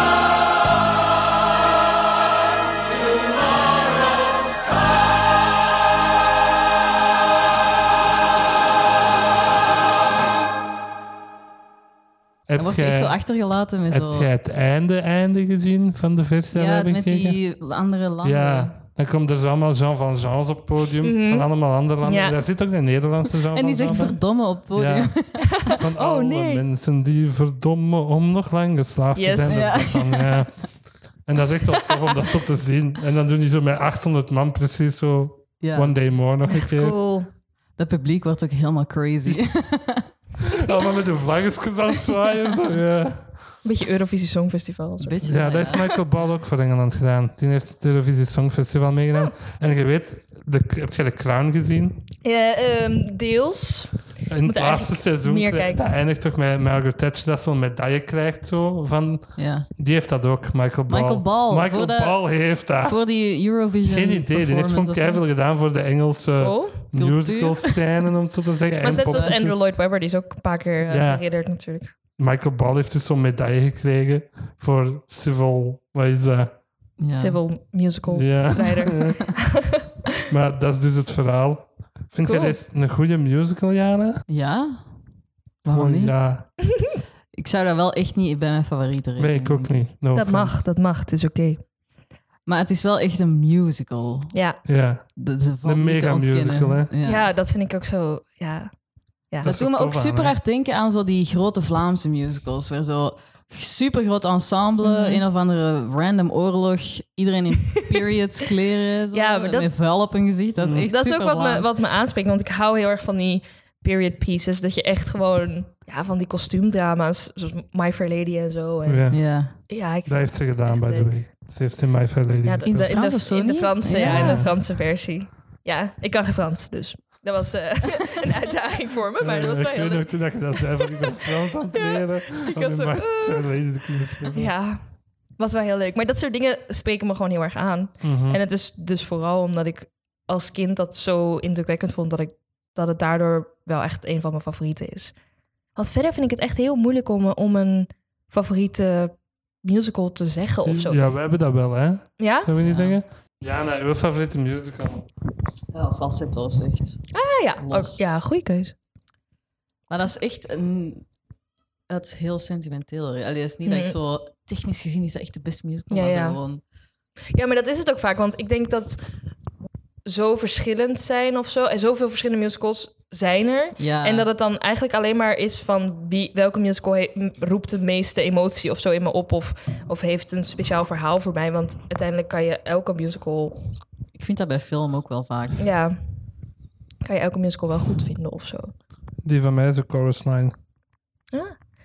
Dan wordt je jij- echt zo achtergelaten met Heb zo... jij het einde, einde gezien van de versie? Ja, dat we met gekeken? die andere landen. Ja, dan komt er zo allemaal Jean van Jeans op het podium. Van allemaal andere landen. Ja. Daar zit ook de Nederlandse Jean En van die zegt Jean bij. verdomme op het podium. Ja. Van alle nee. mensen die verdomme om nog langer slaaf Yes. te zijn. Ja. Dat is dan, ja. En dat is echt wel tof om dat zo te zien. En dan doen die zo met 800 man precies zo Ja. One Day More nog een Echt keer. cool. Dat publiek wordt ook helemaal crazy. Allemaal met de vlaggetjes aan het zwaaien. Zo, ja. Beetje Eurovisie Songfestival. Zo. Beetje Ja, wel, dat heeft Michael Ball ook voor Engeland gedaan. Die heeft het Televisie Songfestival meegedaan. En je weet, de, heb jij de Crown gezien? Ja, ehm, deels. In het laatste Moeten eigenlijk seizoen meer kri- kijken. dat eindigt toch met Margaret Thatcher dat zo'n medaille krijgt. Zo, van, Ja. die heeft dat ook, Michael Ball. Michael Ball, Michael voor de- Ball heeft dat. Voor die Eurovision Geen idee, die heeft gewoon performance of- keiveel gedaan voor de Engelse Oh. musical scène, om het zo te zeggen. Maar het is En net zoals pop- Andrew Lloyd Webber, die is ook een paar keer eh, Ja. verridderd natuurlijk. Michael Ball heeft dus zo'n medaille gekregen voor civil... Wat is dat? Ja. Civil musical Ja. Oh, strijder. Maar dat is dus het verhaal. Vind Cool. jij dit een goede musical, Jana? Ja? Waarom Gewoon niet? Ja. Ik zou dat wel echt niet bij mijn favorieten rekenen. Nee, ik ook denk niet. No Dat offense. mag, dat mag. Het is oké. Maar het is wel echt een musical. Ja. Ja. Dat is valt Een niet te mega ontkennen. musical, hè? Ja. Ja. dat vind ik ook zo... Ja. Ja. Dat Dat is doet me er ook tof aan, super hè? hard denken aan zo die grote Vlaamse musicals. Waar zo super groot ensemble, Mhm. een of andere random oorlog, iedereen in periods kleren. Zo, Ja, maar dat- Mhm. Met vuil op hun gezicht. Dat is echt Dat is ook super wat me, Vlaams. wat me aanspreekt, want ik hou heel erg van die period pieces. Dat je echt gewoon... Ja, van die kostuumdrama's, zoals My Fair Lady en zo. En, Ja. Ja. Ja, ik... Dat heeft ze gedaan, Echt by the leuk. way. Ze heeft in My Fair Lady Ja, in gespeeld. de, in Frans de, of zo in de niet? Franse, ja. Ja. in de Franse versie. Ja, ik kan geen Frans, dus dat was eh, een uitdaging voor me, maar dat was wel Eh, ik heel weet nog leuk. toen dat je dat zei, van, ik ben Frans aan het leren. om was in zo, My eh. Fair Lady te kunnen spelen. Ja, was wel heel leuk. Maar dat soort dingen spreken me gewoon heel erg aan. Mhm. En het is dus vooral omdat ik als kind dat zo indrukwekkend vond dat, ik, dat het daardoor wel echt een van mijn favorieten is. Want verder vind ik het echt heel moeilijk om, om een favoriete musical te zeggen of zo. Ja? Hm, Ja, we hebben dat wel, hè? Zullen we niet Ja. zeggen? Ja, nou, uw favoriete musical. Ja, falsetto echt. Ah ja, ook, Los. ja goede keus. Maar dat is echt een... Dat is heel sentimenteel. Allee, dat is niet dat ik zo... Technisch gezien is dat echt de beste musical. Mhm. Ja, maar zo ja. gewoon... Ja, maar dat is het ook vaak, want ik denk dat zo verschillend zijn of zo, en zoveel verschillende musicals zijn er, Ja. En dat het dan eigenlijk alleen maar is van wie, welke musical he- m- roept de meeste emotie of zo in me op. Of, of heeft een speciaal verhaal voor mij. Want uiteindelijk kan je elke musical. Ik vind dat bij film ook wel vaak. Ja, kan je elke musical wel goed vinden of zo. Die van mij is een chorus line.